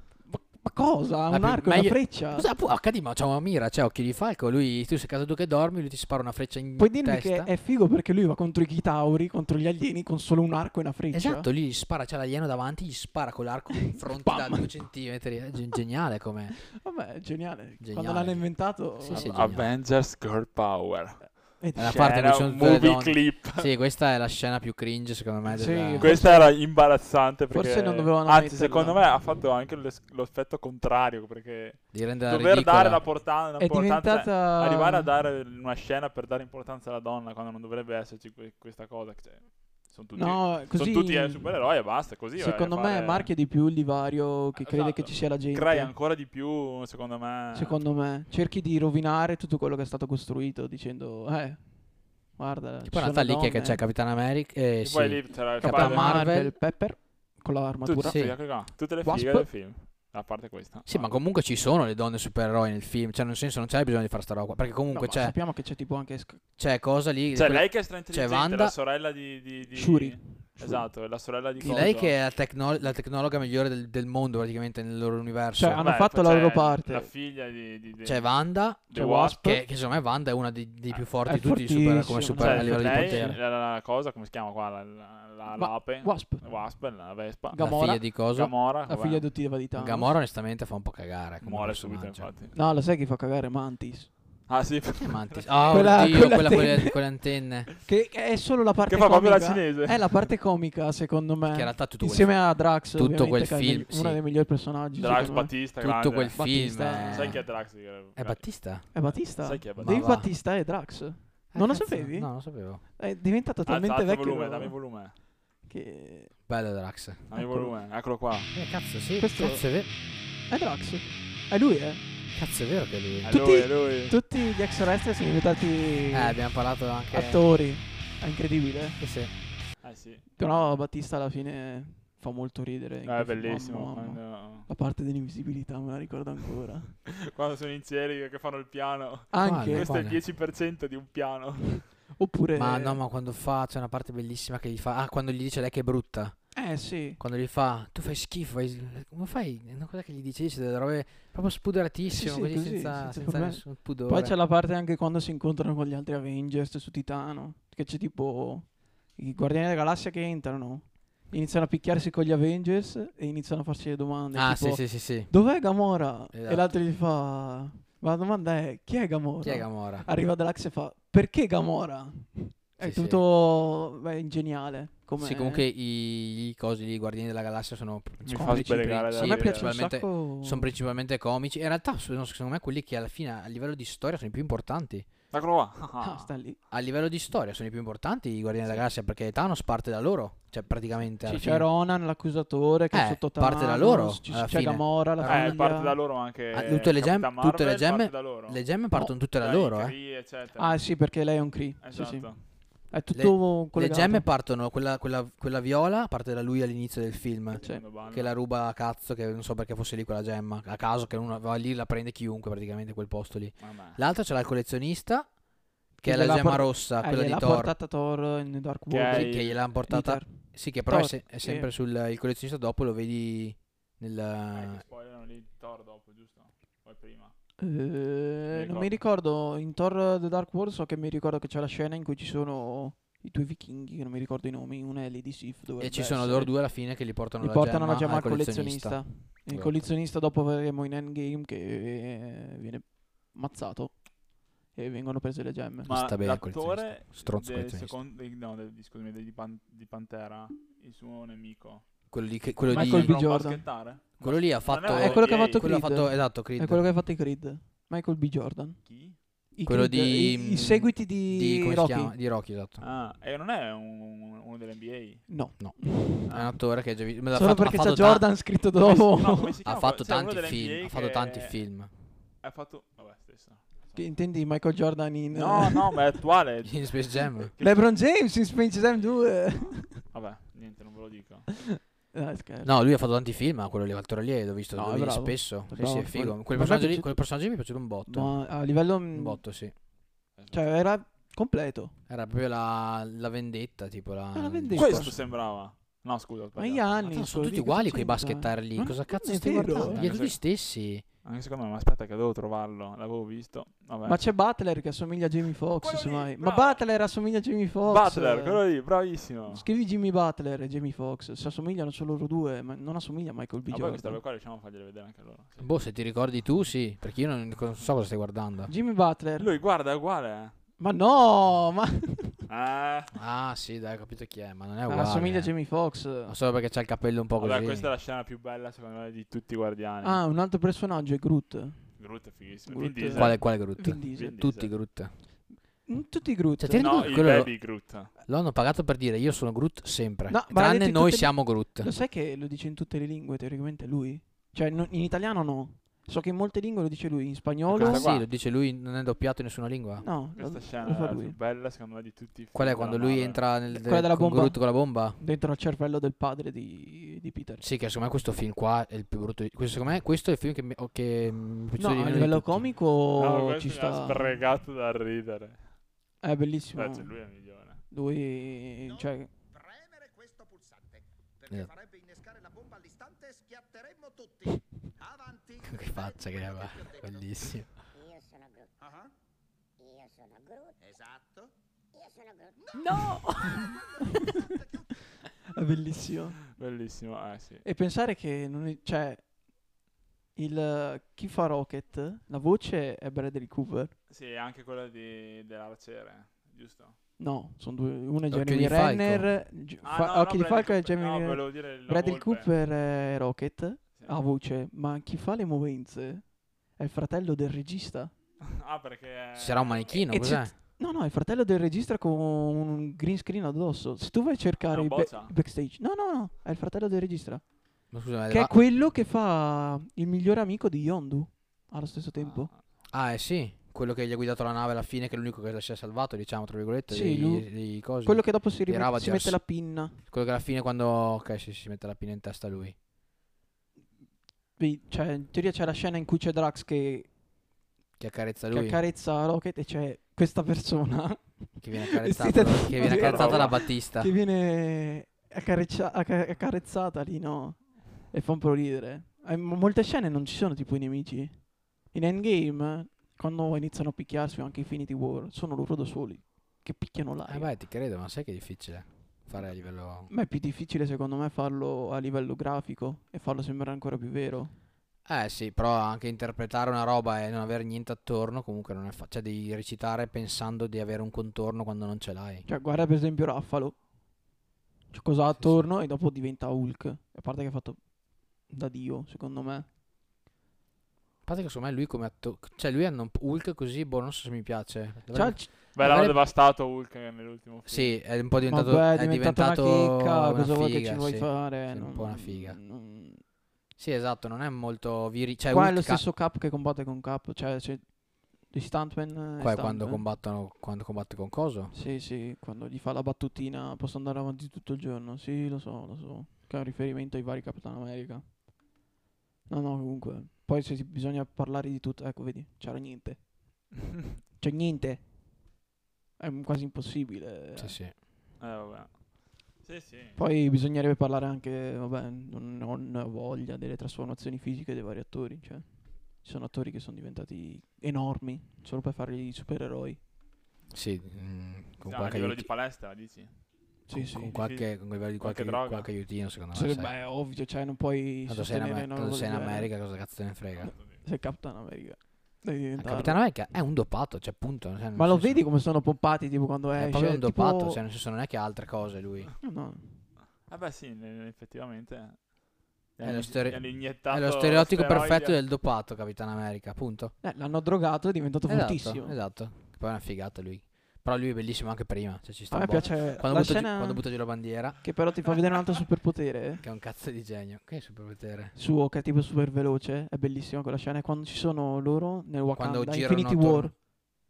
Ma, Ma cosa? La Un più- arco, una meglio- freccia. Cosa pu- HD, ma c'è una mira, c'è occhi di falco. Lui, tu sei a casa tu che dormi, lui ti spara una freccia in Puoi dirmi testa. che è figo perché lui va contro i Chitauri, contro gli alieni con solo un arco e una freccia. Esatto, lì gli spara, c'è l'alieno davanti, gli spara con l'arco in fronte da Bam. due centimetri. È gen- geniale come... Vabbè, è geniale. Quando Geniale. l'hanno inventato, Sì, sì, vabbè, geniale. Avengers Girl Power. è È la di- parte in cui ci C'era sono un tutte le movie donne. clip. Sì, questa è la scena più cringe secondo me. Sì, della- que- Questa era imbarazzante perché... Forse non dovevano Anzi, metterla. secondo me ha fatto anche l'es- l'effetto contrario perché di rendere dover ridicola. dare la portata... cioè, è diventata Arrivare a dare una scena per dare importanza alla donna quando non dovrebbe esserci que- questa cosa. Cioè, sono tutti, No, sono così tutti, eh, supereroi e basta, così. vai a Secondo me fare- marchia di più il divario che Eh, crede esatto. che ci sia la gente. Crea ancora di più, secondo me. Secondo me, cerchi di rovinare tutto quello che è stato costruito dicendo eh guarda, Che ci Poi in sono realtà lì che- che donne". c'è Capitan America... eh, E sì. poi lì c'era il Capitan padre- Spider- Marvel, Marvel. Pepper con l'armatura. Tutte, Sì. ecco qua, tutte le Wasp. fighe del film, a parte questa. Cioè, Sì, ma comunque ci sono le donne supereroi nel film. Cioè, nel senso, non c'è bisogno di fare sta roba. qua, Perché No, comunque ma c'è, sappiamo che c'è tipo anche Sc- c'è cosa lì. Cioè, quella- lei che è straintelligente, C'è Wanda- la sorella di, di, di- Shuri. Esatto, è la sorella di Sì, coso. lei che è la, tecno- la tecnologa migliore del, del mondo praticamente nel loro universo. Cioè, C'è, hanno fatto la c'è loro parte. La figlia di, di, di Cioè, Wanda, The c'è Wasp. Wasp. che, che secondo me Wanda è una dei, dei più forti è di tutti super, fortissima. come super Cioè, a livello di lei, potere. La, la- la cosa, come si chiama qua? La, la, la Ma- lape. Wasp, La Wasp, la vespa. Ga- La Gamora. figlia di cosa? Gamora. la Ah, vabbè. figlia adottiva di Thanos. Gamora onestamente fa un po' cagare. come Muore subito, personaggio. infatti. No, lo sai chi fa cagare Mantis. Ah, sì. Che mantis- Oh, Quella- oddio, quella, quella con le- antenne. con le antenne. Eh. Che Che, che è solo la parte Che fa proprio comica. Eh, la cinese. È la parte comica, secondo me. in realtà tutto quel, Insieme a Drax, tutto ovviamente, quel che è il film, migli- uno sì- dei migliori personaggi. Drax secondo me. Battista, tutto grande. quel Eh. film Battista. è... Sai chi è Drax? Eh, È È Battista? È Battista. Sai chi è Battista? Dave Ma va. Battista è Drax. Ah, Non lo cazzo, sapevi? No, non lo sapevo. È diventato Alza, talmente alza il vecchio volume, che- dammi volume. che Bello Drax. Dammi Eccolo. volume, eccolo qua. Eh, cazzo, sì. Questo- Cazzo, è vero, è Drax. È lui, eh. cazzo, è vero che è lui. È Tutti- lui, è lui. Tutti gli extraterrestri sono diventati Eh, abbiamo parlato anche... attori. È incredibile. Sì, sì. Eh sì, Però Battista alla fine fa molto ridere. in è quel film. Eh, bellissimo. Eh. Mamma, mamma. Quando, La parte dell'invisibilità me la ricordo ancora. quando sono in serie che fanno il piano. Anche. Quale? Questo è il Buone. 10% di un piano. Oppure... Ma no, ma quando fa, c'è una parte bellissima che gli fa. Ah, quando gli dice lei che è brutta. Eh sì. Quando gli fa, tu fai schifo, fai- come fai? Una cosa che gli dice, dice delle robe proprio spudoratissime, Sì, sì, così, così, senza, senza senza problemi. nessun pudore. Poi c'è la parte anche quando si incontrano con gli altri Avengers su Titano. Che c'è tipo i Guardiani della Galassia che entrano. Iniziano a picchiarsi con gli Avengers e iniziano a farsi le domande. Ah, tipo, sì, sì, sì, sì. Dov'è Gamora? E Esatto. l'altro gli fa... Ma la domanda è chi è Gamora? Chi è Gamora? Arriva Drax e fa perché Gamora? È Sì, tutto beh, geniale. Come... Sì, comunque i, i cosi, i Guardiani della Galassia sono Mi fa comici, sbellegare pri- da a sì, me ridere. piace un principalmente- sacco... sono principalmente comici. In realtà sono secondo me quelli che alla fine a livello di storia sono i più importanti. Eccolo qua. Ah, sta lì. A livello di storia sono i più importanti i Guardiani della Galassia perché Thanos parte da loro. Cioè praticamente... alla Sì, fine. c'è Ronan, l'accusatore che è Eh, sotto parte da Thanos, loro, ci- alla C'è fine. Gamora, la Eh, famiglia. parte da loro anche. Ah, tutte le Capitan gemme- tutte le Marvel gemme- parte da loro. Le gemme partono tutte da Dai, loro, eh. Kree, eccetera. Ah sì, perché lei è un Cree. Sì, esatto. sì. È tutto Le collegato. Eh, gemme partono, quella, quella- quella viola parte da lui all'inizio del film. Sì. Quando vanno. Che la ruba a cazzo, che non so perché fosse lì quella gemma. A caso che uno va lì la prende chiunque praticamente quel posto lì. Mamma. L'altra c'è la collezionista, che Che è la gliel'ha gemma port- rossa, Eh, quella di gliel'ha Thor. portata Thor in Dark Che World. è- Sì, che gliel'hanno portata. Peter. Sì, che però è, Thor, se- è sì. sempre sul il collezionista dopo lo vedi Eh, che nel... spoilerano lì Thor dopo, giusto? Poi prima. Eh, non ricordo. mi ricordo, in Thor The Dark World so che mi ricordo che c'è la scena in cui ci sono i due vichinghi, che non mi ricordo i nomi, una è Lady Sif dovrebbe E ci sono essere. loro due alla fine che li portano, Gli la, portano gemma ah, la gemma al al collezionista. Il Esatto. collezionista dopo vedremo in Endgame che eh, viene ammazzato e vengono prese le gemme. Ma sta bene il l'attore collezionista. Stronzo del collezionista. secondo- di- no, del- di- scusami, del- di, Pan- di Pantera, il suo nemico. Quello lì, che- quello Michael lì, B. Lo Jordan. baschettare? quello lì ha Ma fatto... no, È quello che ha NBA. fatto quello ha Creed. fatto... Esatto, Creed. È quello che ha fatto i Creed. Michael B. Jordan. Chi? I Quello Creed, di- mm, i, i seguiti di, Di, come si Rocky. chiama? Di Rocky, esatto. Ah, e non è un- uno dell'NBA? No. No. È un Ah. attore che ha già visto. me l'ha Solo fatto- perché ha c'è fatto Jordan scritto Come si- dopo. no, come si ta- ha chiama? fatto C'è uno tanti dell'NBA film. Ha fatto che- tanti film. Ha fatto... Vabbè, stesso. Che intendi Michael Jordan in... eh, No, no, ma è attuale. In Space Jam. LeBron James in Space Jam 2. Vabbè, niente, non ve lo dico. Dai, scherzo. No, lui ha fatto tanti film. ma Quello lì, l'attore lì, l'ho visto, No, l'ho è visto bravo. spesso. È Sì, sì, bravo. è figo. Ma a me Quel personaggio, è lì, piaciuto- quel personaggio lì mi è piaciuto un botto. Ma mm. a livello... Un botto, sì. Cioè, era completo. Era proprio la, la vendetta, tipo la... Ah, la vendetta. Questo sembrava. No, scusa, ho Ma gli sbagliato. anni. Madonna, sono scusa, tutti che uguali cosa quei c'entra? baschettari lì. Ma Cosa non cazzo è stai vero. guardando? Li Anche è se- tutti stessi. Anche secondo me, ma aspetta che devo trovarlo, l'avevo visto. Vabbè. Ma c'è Butler che assomiglia a Jamie Foxx, Quello lì, semmai. Ma bravo. Butler assomiglia a Jamie Foxx. Butler, quello lì, bravissimo. Scrivi Jimmy Butler e Jamie Foxx, si assomigliano solo loro due, ma non assomiglia a Michael B. Ma poi queste robe Jordan. Ah, qua riusciamo a fargliele vedere anche loro. sì. Boh, se ti ricordi tu, sì. Perché io non non so cosa stai guardando. Jimmy Butler. Lui guarda, è uguale. Ma no, ma Eh. Ah, sì, dai, ho capito chi è, ma non è uguale. Ah, assomiglia a eh. Jamie Foxx. Ma solo perché c'ha il cappello un po' Vabbè, così. questa è la scena più bella, secondo me, di tutti i guardiani. Oh, Ah, un altro personaggio è Groot. Groot è fighissimo. Groot. Vin Diesel. Quale, quale Groot? Vin Diesel. Vin Tutti Diesel. Groot. Mm, Tutti i Groot. Cioè, ti No, Groot, il quello- baby Groot. Lo hanno pagato per dire io sono Groot sempre. No, ma l'ha detto Tranne in noi tutte le- siamo Groot. Lo sai che lo dice in tutte le lingue, teoricamente lui? Cioè, no- in italiano no. So che in molte lingue lo dice lui, in Questa Ah, spagnolo. qua. sì, lo dice lui, non è doppiato in nessuna lingua. No, lo, Questa scena lo fa è la lui. più bella, secondo me, di tutti i film. Qual è della quando lui Marvel. entra nel, Quella della con bomba? Groot con la bomba? Dentro al cervello del padre di, di Peter. Sì, che secondo me questo film qua è il più brutto. di- Questo, secondo me, questo è il film che mi, o che mi è piaciuto No, di a meno di livello tutti. comico No, questo Oh, ci mi ha sta. sprecato da ridere. È bellissimo. Cioè, lui è migliore. Lui, cioè, Premere questo pulsante Eh. perché farebbe innescare la bomba all'istante e schiatteremmo tutti. Avanti. Che faccia che aveva. Quello che ti ho detto. Bellissimo. Io sono Groot, Ah, io sono Groot, Esatto. io sono Groot. è bellissimo. Bellissimo, eh sì. E pensare che non è- cioè, il chi fa Rocket, la voce è Bradley Cooper. Sì, e anche quella di, dell'arciere, giusto? No, sono due, uno è Occhio Jeremy di Falco. Renner, Gi- Ah, Fa- no, no, Occhi di Bradley Falco e Cooper. Jeremy No, Renner. volevo dire la Bradley volpe. Cooper è Rocket Sì. a voce, ma chi fa le movenze è il fratello del regista. Ah, perché... Ah, Sarà un manichino, E cos'è? c'è- No, no, è il fratello del regista con un green screen addosso. Se tu vai a cercare È un il ba- boccia? il backstage, no, no, no, è il fratello del regista. Ma scusa, Eh, ma Che la- è quello che fa il migliore amico di Yondu allo stesso tempo. Ah, Ah, eh sì. Quello che gli ha guidato la nave alla fine, che è l'unico che si è salvato, diciamo, tra virgolette. Sì, dei- lui- dei cosi. Quello che dopo si, Di rim- Ravagers. si mette la pinna. Quello che alla fine quando... Ok, sì, sì, si mette la pinna in testa a lui. Quindi, Cioè, in teoria c'è la scena in cui c'è Drax che, Che accarezza che lui. Che, accarezza Rocket e c'è questa persona viene Vestita accarezzata. di- che viene di- accarezzata roba. la Battista. che viene accareccia- acca- accarezzata lì, no? E fa un po' ridere. Eh, mo- molte scene non ci sono tipo i nemici. In Endgame, quando iniziano a picchiarsi o anche Infinity War, sono loro da soli che picchiano l'aria. Eh beh, ti credo, ma sai che è difficile fare a livello... Ma è più difficile secondo me farlo a livello grafico e farlo sembrare ancora più vero. Eh sì, però anche interpretare una roba e non avere niente attorno comunque non è facile. Cioè devi recitare pensando di avere un contorno quando non ce l'hai. Cioè, guarda per esempio Raffalo. Cioè, cosa ha Sì, sì. attorno e dopo diventa Hulk. A parte che ha fatto da Dio, secondo me. A parte che secondo me lui come attore... Cioè lui è un Hulk così, boh, non so se mi piace. Cioè, Dovrebbe- c- Beh, l'hanno Magari- devastato Hulk nell'ultimo film. Eh, Sì, è un po' ma diventato... beh, è, è diventata diventato una chicca, cosa vuoi che figa, ci vuoi sì. fare? Sì, un Non- po' una figa. non- Sì, esatto, non è molto viri... Cioè, Qua è Hulk lo ca- stesso Cap che combatte con Cap, cioè c'è di Stuntman. eh, Qua è Stuntman. quando combattono quando combatte con coso. Sì, sì, quando gli fa la battutina posso andare avanti tutto il giorno. Sì, lo so, lo so. Che è un riferimento ai vari Capitan America. No, no, comunque. Poi se si- bisogna parlare di tutto, ecco, vedi, c'era niente. C'è niente. È un- quasi impossibile. Sì, sì. Eh, vabbè. Sì, sì. Poi bisognerebbe parlare anche, vabbè, non, non ho voglia delle trasformazioni fisiche dei vari attori, cioè. Ci sono attori che sono diventati enormi solo per farli i supereroi. Sì, mm, con Sì, a qualche livello aiuti- di palestra, dici? Sì, con sì. qualche, con livello di Qualche qualche, droga. qualche aiutino, secondo Sì, me. sai. beh, è ovvio, cioè non puoi Tanto sei in, sostenere Amer- una tanto roba sei in del genere. America, cosa cazzo te ne frega? Sei Capitan America. Devi Il diventare. Capitano America è un dopato, cioè punto. cioè, nel Ma lo senso- vedi come sono pompati tipo quando È esce? proprio un tipo- dopato, cioè nel senso non è che ha altre cose lui. No. Eh beh, sì, ne- effettivamente. Gli È hanno- lo stere- gli hanno È iniettato lo stereotipo steroidi perfetto a- del dopato, Capitano America, punto. Eh, l'hanno drogato e è diventato fortissimo. Esatto, esatto. Che Poi è una figata lui. Però lui è bellissimo anche prima, cioè ci sta A me un botto. piace Quando la butta, giù, scena quando butta giù la bandiera, che però ti fa vedere un altro superpotere che è un cazzo di genio. Che superpotere. suo che è tipo super veloce, è bellissima quella scena è quando ci sono loro nel Wakanda Quando girano Infinity attorno- War